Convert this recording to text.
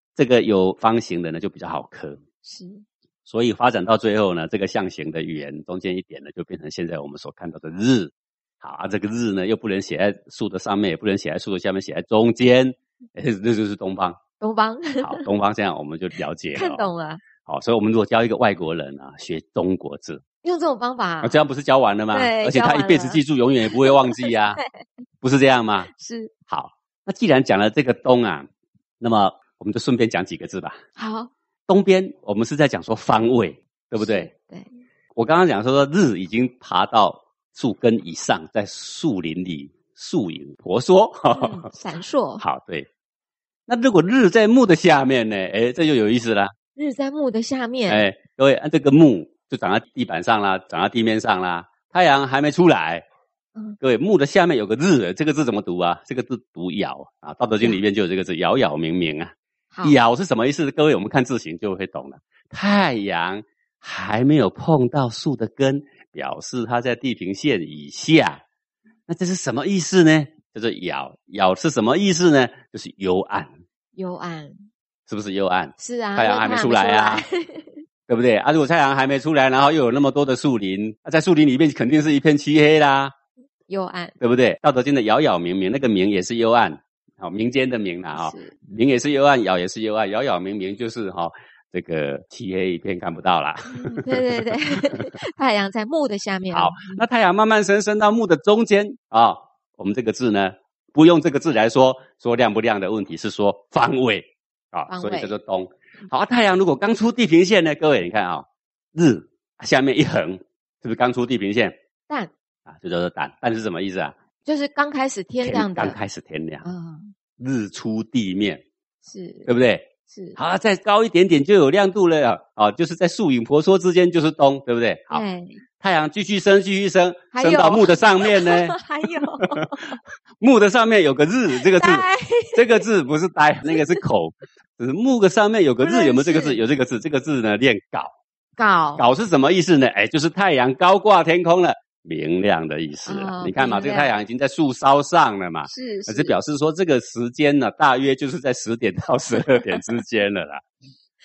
这个有方形的呢就比较好刻。是所以发展到最后呢，这个象形的语言中间一点呢，就变成现在我们所看到的日。好啊，这个日呢又不能写在树的上面，也不能写在树的下面，写在中间，哎这就是东方。东方好，东方这样我们就了解了。哦看懂。了，好，所以我们如果教一个外国人啊，学中国字，用这种方法啊，这样不是教完了吗？对而且教他完一辈子了记住，永远 啊也不会忘记呀、不是这样吗？是好，那既然讲了这个东啊，那么我们就顺便讲几个字吧。好，东边我们是在讲说方位，对不对？对，我刚刚讲说日已经爬到树根以上，在树林里树影婆娑。嗯闪烁。 好，对。那如果日在木的下面呢？哎，这就有意思啦。日在木的下面，哎，各位，按这个木就长在地板上啦，长在地面上啦，太阳还没出来。嗯各位，木的下面有个日，这个字怎么读啊？这个字读杳啊，《道德经》里面就有这个字，杳杳冥冥啊。好，杳是什么意思？各位，我们看字形就会懂了。太阳还没有碰到树的根，表示它在地平线以下。那这是什么意思呢？就是杳，杳是什么意思呢？就是幽暗，幽暗。是不是幽暗？是啊，太阳因为还没它出来啊对不对？啊，如果太阳还没出来，然后又有那么多的树林，啊、在树林里面肯定是一片漆黑啦，幽暗。对不对？《道德经》的杳杳冥冥，那个冥也是幽暗，好、民间的冥啦啊、哦，是冥也是幽暗，杳也是幽暗，杳杳冥冥就是哈、这个漆黑一片看不到啦。嗯对对对， 太阳在木的下面。哦好，那太阳慢慢升升到木的中间啊、我们这个字呢，不用这个字来说说亮不亮的问题，是说方位啊、方所以位叫做东。好，啊太阳如果刚出地平线呢，各位你看啊、日下面一横，是不是刚出地平线但啊？就叫做旦。旦是什么意思啊？就是刚开始天亮的，刚开始天亮，嗯，日出地面，是对不对？是，好，再高一点点就有亮度了啊、就是在树影婆娑之间就是东，对不对？好，对，太阳继续升，继续升，嗯还升有到木的上面呢， 还 有木的上面有个日，这个字，呆，这个字不是 呆，那个是口，只是木的上面有个不认日，识有没有这个字？有这个字，这个字呢念镐，搞镐是什么意思呢？哎，就是太阳高挂天空了，明亮的意思啊。哦你看嘛，明亮这个太阳已经在树梢上了嘛，是这表示说这个时间呢，大约就是在十点到十二点之间了 啦。